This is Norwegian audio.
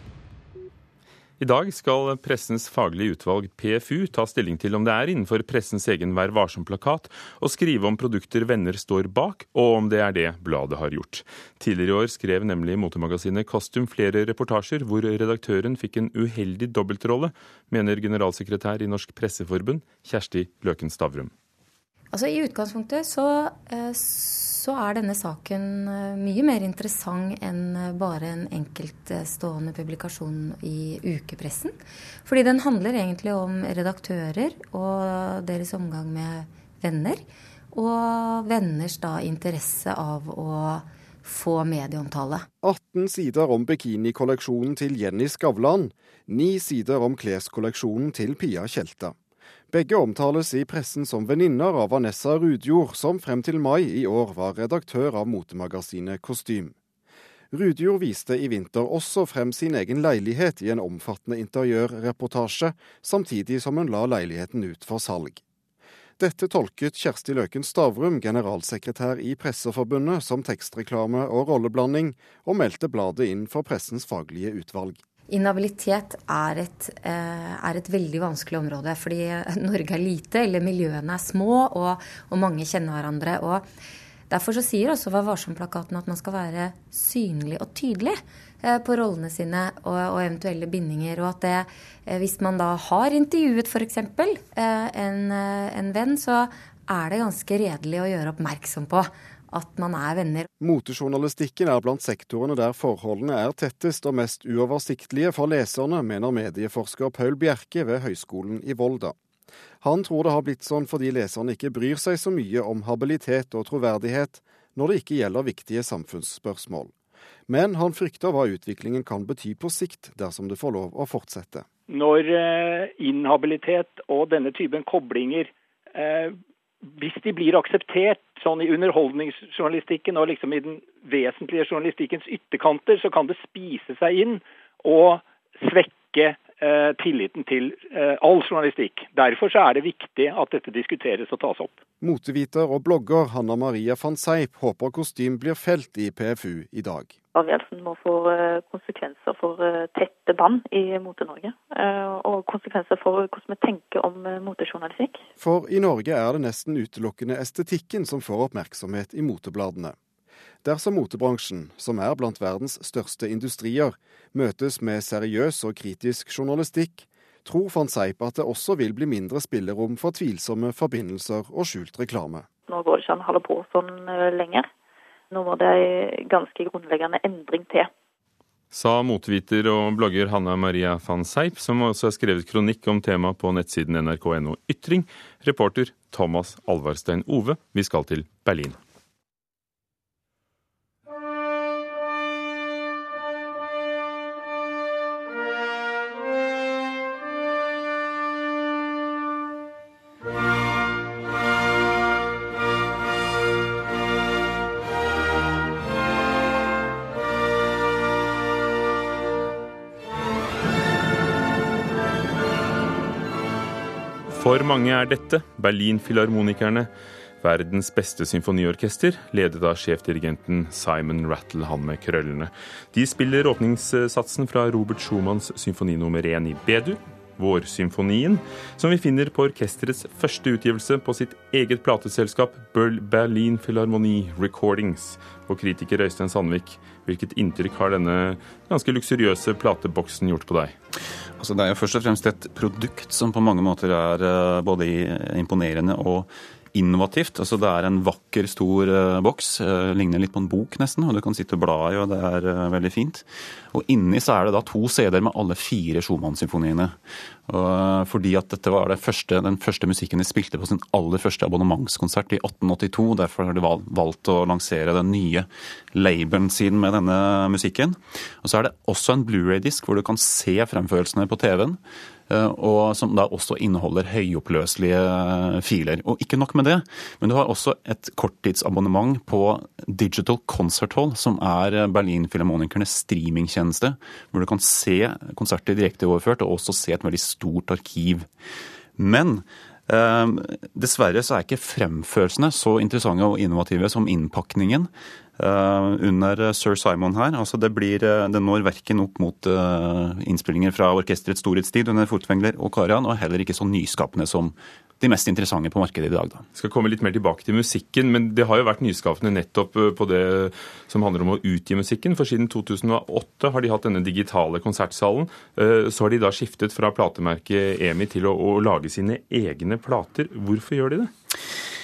I dag skal Pressens faglige utvalg, PFU, ta stilling til om det er innenfor pressens egen Vær varsom-plakat å skrive om produkter venner står bak, og om det er det bladet har gjort. Tidligere i år skrev nemlig motemagasinet Costume flere reportasjer hvor redaktøren fikk en uheldig dobbeltrolle, mener generalsekretær i Norsk Presseforbund, Kjersti Løken Stavrum. Altså I utgangspunktet så, eh, så er denne saken eh, mye mer interessant enn eh, bare en enkeltstående publikasjon i ukepressen. Fordi den handler egentlig om redaktører og deres omgang med venner. Og venners da interesse av å få medieomtale. 18 sider om bikinikolleksjonen til Jenny Skavlan. Ni sider om kleskolleksjonen til Pia Tjelta. Begge omtales i pressen som venninner av Vanessa Rudjord, som frem til mai i år var redaktør av motemagasinet Kostym. Rudjord viste i vinter også frem sin egen leilighet i en omfattende interiørreportasje, samtidig som hun la leiligheten ut for salg. Dette tolket Kjersti Løken Stavrum, generalsekretær i Presseforbundet, som tekstreklame og rolleblanding, og meldte bladet inn for pressens faglige utvalg. Inhabilitet er et, eh, er et, veldig vanskelig område, fordi Norge er lite, eller miljøene er små, og, og mange kjenner hverandre. og Derfor sier også Vær varsom-plakaten at man skal være synlig og tydelig eh, på rollene sine og, og eventuelle bindinger. Og at det, eh, hvis man da har intervjuet f.eks. En, en venn, så er det ganske redelig å gjøre oppmerksom på at man er venner. Motejournalistikken er blant sektorene der forholdene er tettest og mest uoversiktlige for leserne, mener medieforsker Paul Bjerke ved Høgskolen i Volda. Han tror det har blitt sånn fordi leserne ikke bryr seg så mye om habilitet og troverdighet når det ikke gjelder viktige samfunnsspørsmål. Men han frykter hva utviklingen kan bety på sikt dersom det får lov å fortsette. Når eh, inhabilitet og denne typen koblinger eh, hvis de blir akseptert sånn i underholdningsjournalistikken og liksom i den vesentlige journalistikkens ytterkanter, så kan det spise seg inn og svekke eh, tilliten til eh, all journalistikk. Derfor så er det viktig at dette diskuteres og tas opp. Moteviter og blogger Hanna Maria van Seip håper kostym blir felt i PFU i dag avgjørelsen må få eh, konsekvenser for eh, tette bånd i Mote-Norge. Eh, og konsekvenser for hvordan vi tenker om motejournalistikk. For i Norge er det nesten utelukkende estetikken som får oppmerksomhet i motebladene. Dersom motebransjen, som er blant verdens største industrier, møtes med seriøs og kritisk journalistikk, tror van Seip at det også vil bli mindre spillerom for tvilsomme forbindelser og skjult reklame. Nå går det ikke an å holde på sånn lenger. Nå må det en ganske grunnleggende endring til. Sa motviter og blogger Hanna Maria van Seip, som også har skrevet kronikk om temaet på nettsiden nrk.no Ytring. Reporter Thomas Alvarstein Ove, vi skal til Berlin. For mange er dette, Berlin-filharmonikerne, verdens beste symfoniorkester, ledet av sjefdirigenten Simon Rattle, han med krøllene. De spiller åpningssatsen fra Robert Schumanns symfoni nummer én i B-dur, Vårsymfonien, som vi finner på orkesterets første utgivelse på sitt eget plateselskap Berlin Philharmonie Recordings. Og kritiker Øystein Sandvik, hvilket inntrykk har denne ganske luksuriøse plateboksen gjort på deg? Altså, det er jo først og fremst et produkt som på mange måter er eh, både imponerende og innovativt. Altså, det er en vakker, stor uh, boks. Uh, ligner litt på en bok, nesten. og Du kan sitte og bla i, og det er uh, veldig fint. Og Inni så er det da to CD-er med alle fire Schumann-symfoniene. Fordi at dette var det første, den første musikken de spilte på sin aller første abonnementskonsert i 1882. Derfor har de valgt å lansere den nye labelen sin med denne musikken. Og Så er det også en Blu-ray-disk hvor du kan se fremførelsene på TV-en. Eh, og som da også inneholder høyoppløselige eh, filer. Og ikke nok med det, men du har også et korttidsabonnement på Digital Concert Hall, som er Berlin Filharmonikernes streamingtjeneste, hvor du kan se konserter direkte overført, og også se et veldig stort arkiv. Men eh, Dessverre så er ikke fremførelsene så interessante og innovative som innpakningen. Eh, under sir Simon her. Altså det, blir, eh, det når verken opp mot eh, innspillinger fra orkesterets storhetstid under Furtwängler og Karian, og heller ikke så nyskapende som de mest interessante på markedet i dag. Da. Skal komme litt mer tilbake til musikken, men det har jo vært nyskapende nettopp på det som handler om å utgi musikken. For siden 2008 har de hatt denne digitale konsertsalen. Så har de da skiftet fra platemerket EMI til å, å lage sine egne plater. Hvorfor gjør de det?